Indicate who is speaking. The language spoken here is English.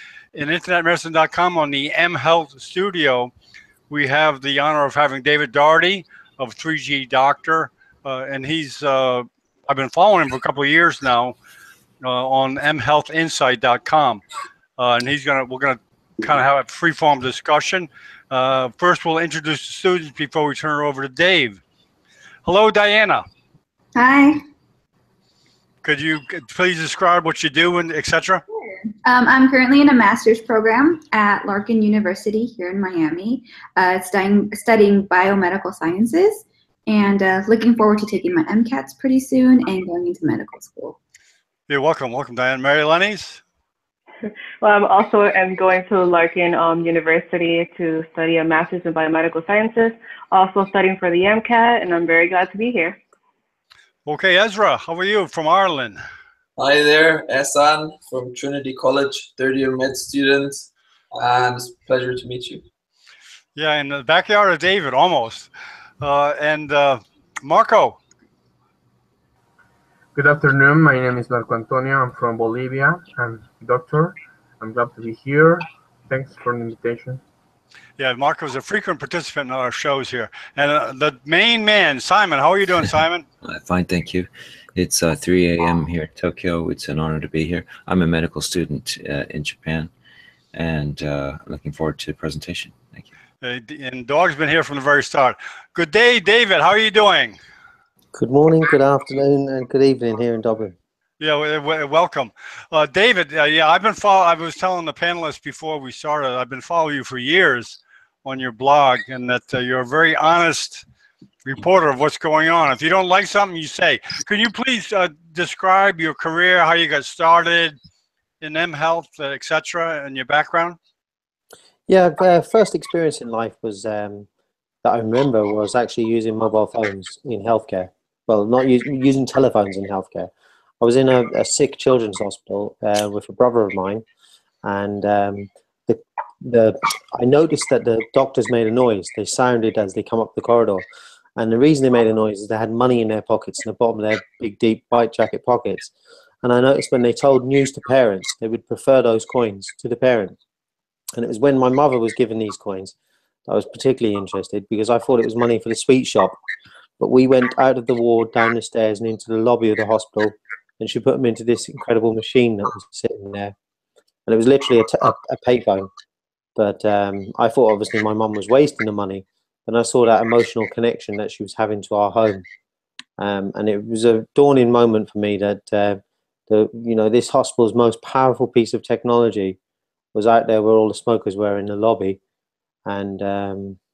Speaker 1: in internetmedicine.com on the M Health Studio, we have the honor of having David Doherty of 3G Doctor, uh, and he's uh, I've been following him for a couple of years now uh, on mhealthinsight.com, uh, and he's gonna we're gonna kind of have a free form discussion. Uh, first, we'll introduce the students before we turn it over to Dave. Hello, Diana.
Speaker 2: Hi.
Speaker 1: Could you please describe what you do and etc.?
Speaker 2: Um, I'm currently in a master's program at Larkin University here in Miami, uh, studying, studying biomedical sciences and uh, looking forward to taking my MCATs pretty soon and going into medical school.
Speaker 1: You're welcome. Welcome, Diane. Mary Lenny's?
Speaker 3: Well, I'm also am going to Larkin um, University to study a master's in biomedical sciences, also studying for the MCAT, and I'm very glad to be here.
Speaker 1: Okay, Ezra, how are you from Ireland?
Speaker 4: Hi there, Esan from Trinity College, third year med student, and it's a pleasure to meet you.
Speaker 1: Yeah, in the backyard of David, almost. Uh, and uh, Marco.
Speaker 5: Good afternoon. My name is Marco Antonio. I'm from Bolivia. I'm a doctor. I'm glad to be here. Thanks for the invitation.
Speaker 1: Yeah, Marco is a frequent participant in our shows here. And uh, the main man, Simon. How are you doing, Simon?
Speaker 6: Uh, fine, thank you. It's uh, 3 a.m. here in Tokyo. It's an honor to be here. I'm a medical student uh, in Japan and uh, looking forward to the presentation. Thank you.
Speaker 1: Uh, and Dog's been here from the very start. Good day, David. How are you doing?
Speaker 7: Good morning, good afternoon, and good evening here in Dublin.
Speaker 1: Yeah, w- w- welcome, uh, David. Uh, yeah, I've been follow. I was telling the panelists before we started. I've been following you for years on your blog, and that uh, you're a very honest reporter of what's going on. If you don't like something, you say. Can you please uh, describe your career, how you got started in M Health, uh, etc., and your background?
Speaker 7: Yeah, uh, first experience in life was um, that I remember was actually using mobile phones in healthcare. Well, not using telephones in healthcare. I was in a, a sick children's hospital uh, with a brother of mine, and um, the the I noticed that the doctors made a noise. They sounded as they come up the corridor, and the reason they made a noise is they had money in their pockets, in the bottom of their big, deep white jacket pockets. And I noticed when they told news to parents, they would prefer those coins to the parents. And it was when my mother was given these coins that I was particularly interested because I thought it was money for the sweet shop. But we went out of the ward, down the stairs, and into the lobby of the hospital, and she put them into this incredible machine that was sitting there. And it was literally a, t- a, a payphone. But um, I thought obviously my mum was wasting the money. And I saw that emotional connection that she was having to our home. Um, and it was a dawning moment for me that uh, the you know this hospital's most powerful piece of technology was out there where all the smokers were in the lobby, and um,